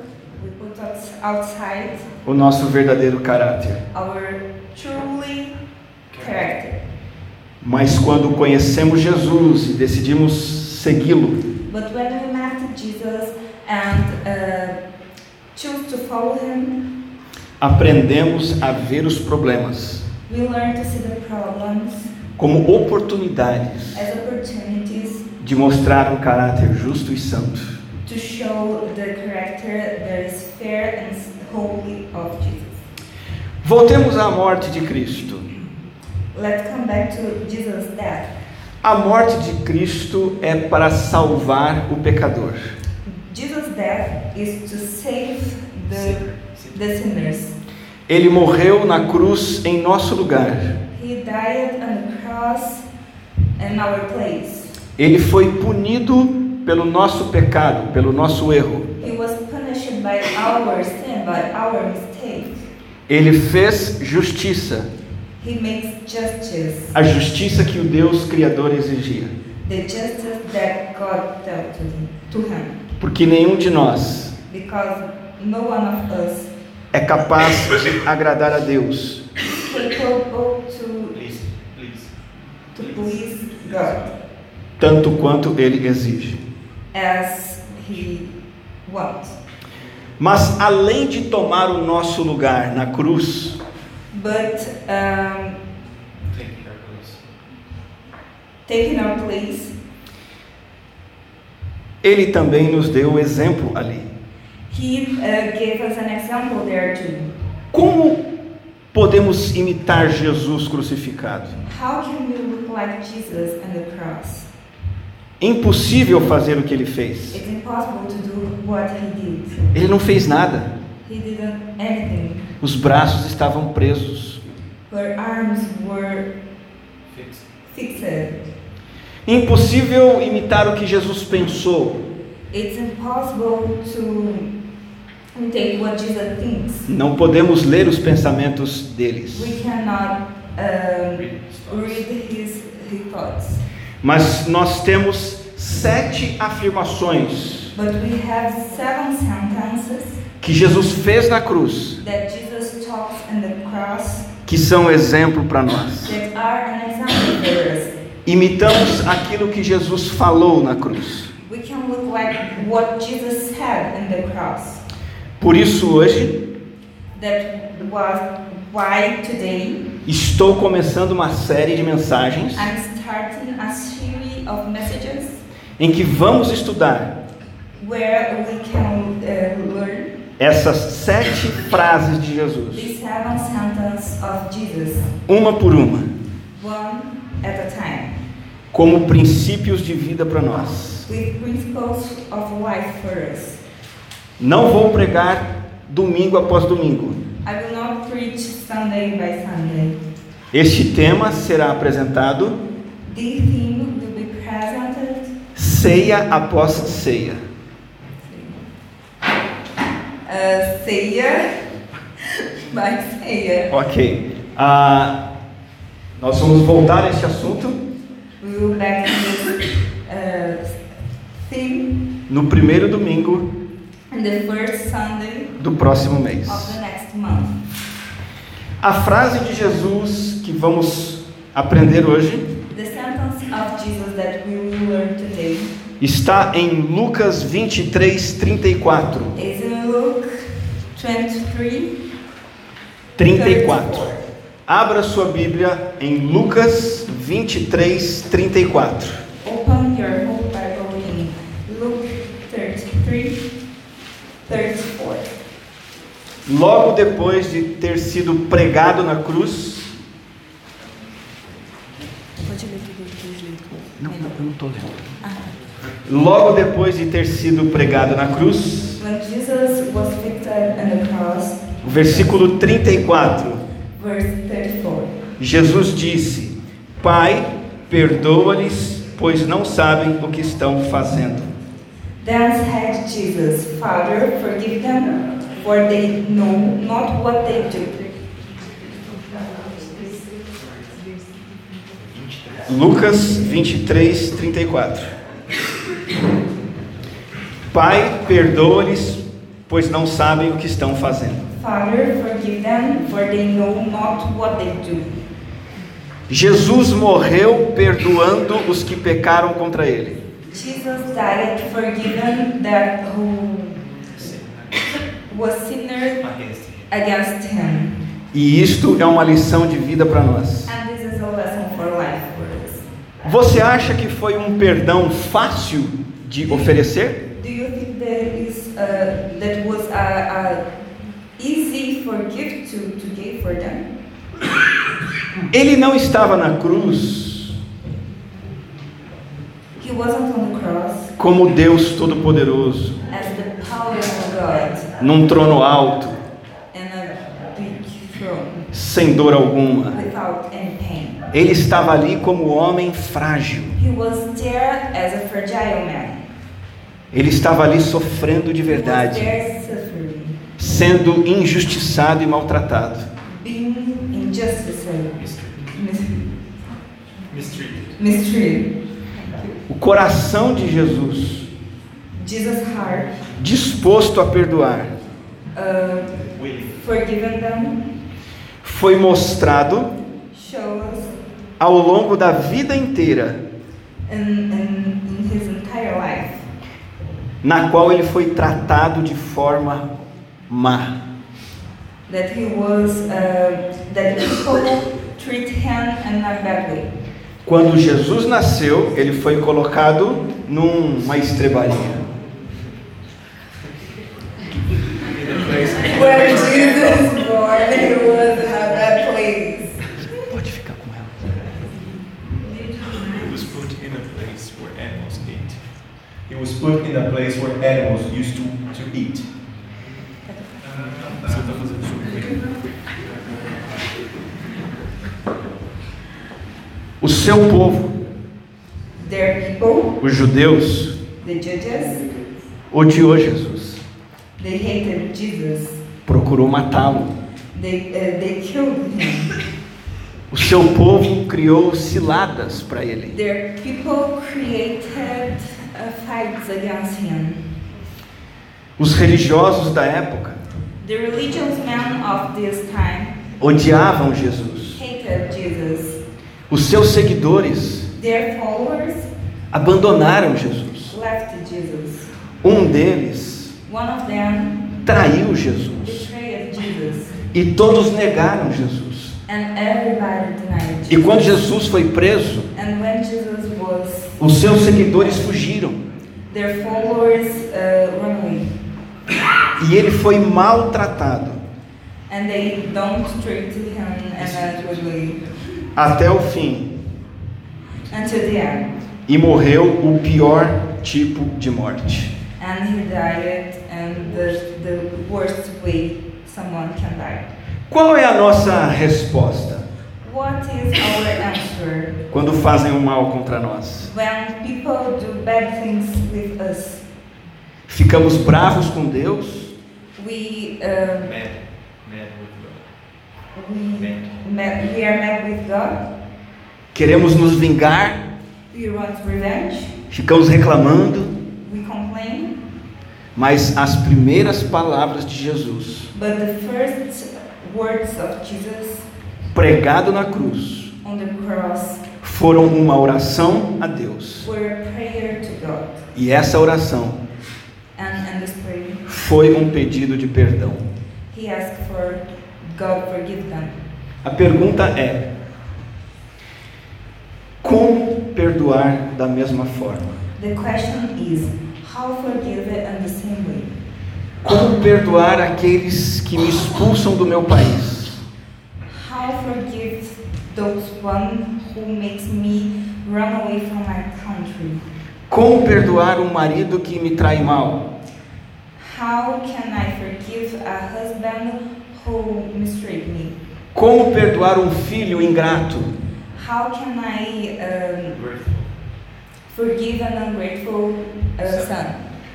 We put us outside o nosso verdadeiro caráter. our truly character. Mas quando conhecemos Jesus e decidimos segui-lo, But when we met Jesus and uh, choose to follow him, aprendemos a ver os problemas we learn to see the problems como oportunidades as opportunities de mostrar um caráter justo e santo. to show the character that is fair and holy of Jesus. Voltemos à morte de Cristo. Let's come back to Jesus' death. A morte de Cristo é para salvar o pecador. Jesus' death is to save the, the sinners. Ele morreu na cruz em nosso lugar. He died on the cross in our place. Ele foi punido pelo nosso pecado, pelo nosso erro. He was punished by our sin, by our mistake. Ele fez justiça, He makes justice, a justiça que o Deus Criador exigia. the justice that God dealt to him, to him Porque nenhum de nós because no one of us é capaz de agradar a Deus. is capable to, Please, please. to please God tanto quanto ele exige. as he wants. Mas além de tomar o nosso lugar na cruz, But um, Take care, please. taking our place ele também nos deu o exemplo ali. He uh, gave us an example there too. Como podemos imitar Jesus crucificado? How can we look like Jesus on the cross? Impossível fazer o que ele fez. It's impossible to do what he did. Ele não fez nada. He didn't anything. Os braços estavam presos. Her arms were Fix. fixed. Impossível imitar o que Jesus pensou. It's impossible to take what Jesus thinks. Não podemos ler os pensamentos deles. We cannot um, Read his thoughts. read his, his thoughts. Mas nós temos sete afirmações But we have seven sentences que Jesus fez na cruz that Jesus talks on the cross que são exemplo para nós. that are an example for us. Imitamos aquilo que Jesus falou na cruz. We can look like what Jesus said in the cross. Por isso, hoje, That was why today estou começando uma série de mensagens I'm starting a series of messages em que vamos estudar where we can uh, learn essas sete frases de Jesus, the seven sentences of Jesus, uma por uma, one at a time, como princípios de vida para nós. with principles of life for us. Não vou pregar domingo após domingo. I will not preach Sunday by Sunday. Este tema será apresentado The theme will be presented ceia após ceia. uh, Sayer by Sayer. Ok. Ah, nós vamos voltar a este assunto We will back this uh, theme no primeiro domingo on the first Sunday do próximo mês. of the next month. A frase de Jesus que vamos aprender hoje The sentence of Jesus that we will learn today está em Lucas 23, 34. is in Luke 23 34. Abra sua Bíblia em Lucas 23, 34. Open your whole Bible in Luke 33 34. Logo depois de ter sido pregado na cruz. Pode ler tudo que eu eu não estou lendo. Ah. Logo depois de ter sido pregado na cruz, When Jesus was victim on the cross, o versículo 34, verse 34, Jesus disse: Pai, perdoa-lhes, pois não sabem o que estão fazendo. Then said Jesus, Father, forgive them, for they know not what they do. Lucas 23, 34. Pai, perdoa-lhes, pois não sabem o que estão fazendo. Father, forgive them, for they know not what they do. Jesus morreu perdoando os que pecaram contra ele. Jesus died forgiven that who was sinner Against him. against him. E isto é uma lição de vida para nós. And this is a lesson for life for us. Você acha que foi um perdão fácil de oferecer? Do you think there is uh, that was a, a easy forgive to, to give for them? Ele não estava na cruz He wasn't on the cross como Deus Todo-Poderoso, as the power of God num trono alto, in a big throne sem dor alguma. without any pain. Ele estava ali como homem frágil. He was there as a fragile man. Ele estava ali sofrendo de He was verdade, there suffering, sendo injustiçado e maltratado. being injustice, Mistreated. Mistreated. mistreated. O coração de Jesus, Jesus' heart disposto a perdoar, uh, Willing. forgiven them foi mostrado shows ao longo da vida inteira, in, in, in his entire life na qual ele foi tratado de forma má. that he was uh, that people treat him in a bad way. Quando Jesus nasceu, ele foi colocado numa estrebaria. In the place Where Jesus was born, he was in a bad place. Pode ficar com ela. He was put in a place where animals ate. He was put in a place where animals used to, to eat. Você tá fazendo isso O seu povo, Their people, os judeus, the judges, odiou Jesus, They hated Jesus. procurou matá-lo. They, uh, they killed him. O seu povo criou ciladas para ele. Their people created uh, fights against him. Os religiosos da época The religious men of this time odiavam Jesus. hated Jesus. Os seus seguidores Their followers abandonaram Jesus. left Jesus. Um deles One of them traiu Jesus. betrayed Jesus, E todos negaram Jesus. and everybody denied E Jesus. quando Jesus foi preso, And when Jesus was, os seus seguidores fugiram. their followers uh, run away, E ele foi maltratado and they don't treat him adequately até o fim. until the end. E morreu o pior tipo de morte. And he died, and the, the worst way someone can die. Qual é a nossa resposta What is our answer quando fazem o mal contra nós? when people do bad things with us? Ficamos bravos com Deus? We uh, Mad. Mad with God. we Mad. met, we are met with God. Queremos nos vingar? We want revenge. Ficamos reclamando? We complain. Mas as primeiras palavras de Jesus, But the first words of Jesus pregado na cruz, on the cross foram uma oração a Deus. were a prayer to God. E essa oração And in this prayer, foi um pedido de perdão. he asked for God forgive them. A pergunta é: como perdoar da mesma forma? The question is, how forgive it in the same way? Como perdoar aqueles que me expulsam do meu país? How forgive those one who makes me run away from my country? Como perdoar um marido que me trai mal? How can I forgive a husband who mistreat me? Como perdoar um filho ingrato? How can I um, Grateful. forgive an ungrateful uh, son?